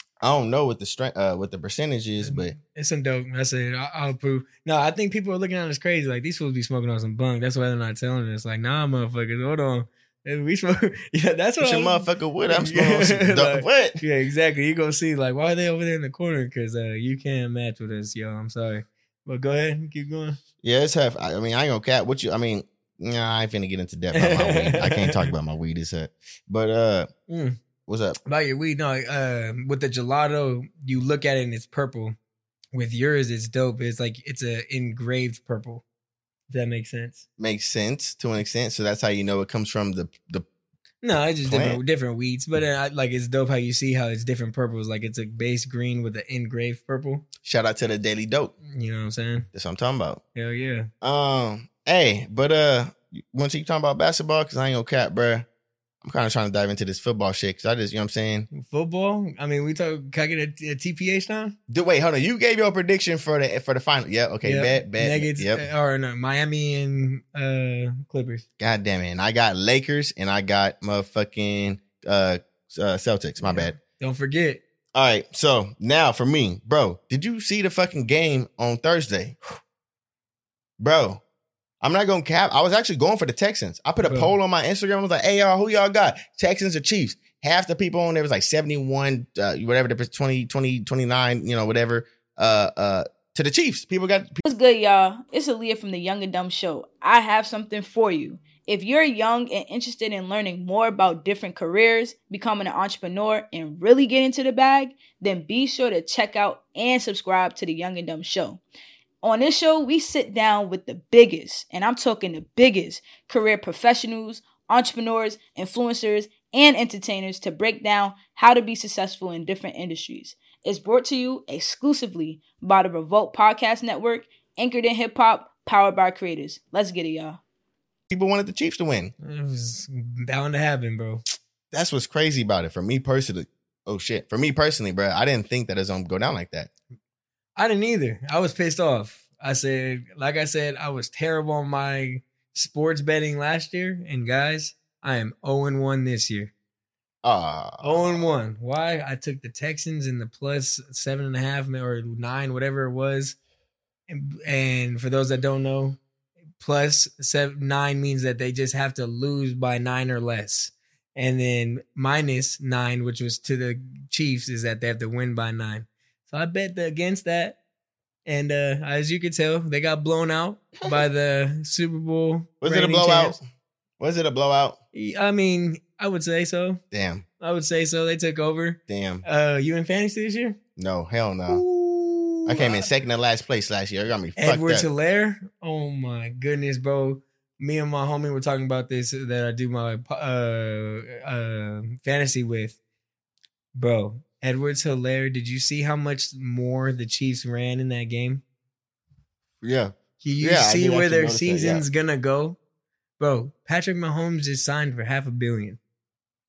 I don't know what the strength uh what the percentage is, but It's some dope. That's it. I, I'll approve. No, I think people are looking at us crazy. Like these fools be smoking on some bunk. That's why they're not telling us. Like, nah, motherfuckers, hold on. Hey, We smoke. Yeah, that's what What your I'm- motherfucker wood? I'm smoking Yeah, some dope. like- what? Yeah, exactly. You gonna see like why are they over there in the corner? Because uh, you can't match with us, yo. I'm sorry, but go ahead and keep going. Yeah, it's half. I I mean, I ain't gonna cap. What you? I mean, nah, I ain't finna get into depth about my weed. I can't talk about my weed. It's hurt. But uh, Mm. what's up? About your weed, no. Uh, with the gelato, you look at it and it's purple. With yours, it's dope. It's like it's a engraved purple. If that makes sense. Makes sense to an extent. So that's how you know it comes from the the No, it's just Plant. different different weeds. But uh, I- like it's dope how you see how it's different purples. Like it's a base green with an engraved purple. Shout out to the Daily Dope. You know what I'm saying? That's what I'm talking about. Hell yeah. Um, hey, but uh, once you talking about basketball, because I ain't gonna cap, bruh. I'm kind of trying to dive into this football shit because I just, you know what I'm saying? Football. I mean, we talk. Can I get a, a TPH now? Dude, wait, hold on. You gave your prediction for the for the final. Yeah, okay, Yep. bet, bet. Nuggets uh, Yep. or no Miami and uh Clippers. God damn it. And I got Lakers and I got motherfucking uh, uh Celtics. My Yeah. bad. Don't forget. All right, so now for me, bro, did you see the fucking game on Thursday? Bro, I'm not gonna cap. I was actually going for the Texans. I put a Bro. poll on my Instagram. I was like, hey y'all, who y'all got? Texans or Chiefs? Half the people on there was like 71, uh, whatever the per- 20, 20, 29, you know, whatever. Uh uh to the Chiefs. People got What's good, y'all? It's Aaliyah from the Young and Dumb Show. I have something for you. If you're young and interested in learning more about different careers, becoming an entrepreneur, and really get into the bag, then be sure to check out and subscribe to the Young and Dumb Show. On this show, we sit down with the biggest, and I'm talking the biggest career professionals, entrepreneurs, influencers, and entertainers to break down how to be successful in different industries. It's brought to you exclusively by the Revolt Podcast Network anchored in hip hop, powered by creators. Let's get it, y'all. people wanted the Chiefs to win. It was bound to happen, bro. That's what's crazy about it. For me personally. Oh shit. For me personally, bro, I didn't think that it's gonna go down like that. I didn't either. I was pissed off. I said, like I said, I was terrible on my sports betting last year, and guys, I am 0 1 this year. Ah, 0 and 1. Why? I took the Texans in the plus seven and a half mi- or nine, whatever it was. And, and for those that don't know, plus seven, nine means that they just have to lose by nine or less. And then minus nine, which was to the Chiefs, is that they have to win by nine. So I bet the, against that. And uh, as you can tell, they got blown out by the Super Bowl. was it a reigning blowout? champs. Was it a blowout? I mean, I would say so. Damn, I would say so. They took over. damn. Uh, you in fantasy this year? No, hell no. Ooh, I came in uh, second to last place last year. You got me fucked Edward up. Hilaire. Oh my goodness, bro. Me and my homie were talking about this that I do my uh, uh fantasy with, bro. Edwards Hilaire. Did you see how much more the Chiefs ran in that game? yeah. Can you Yeah, I see did where actually their notice that, yeah. season's gonna go, bro? Patrick Mahomes just signed for half a billion.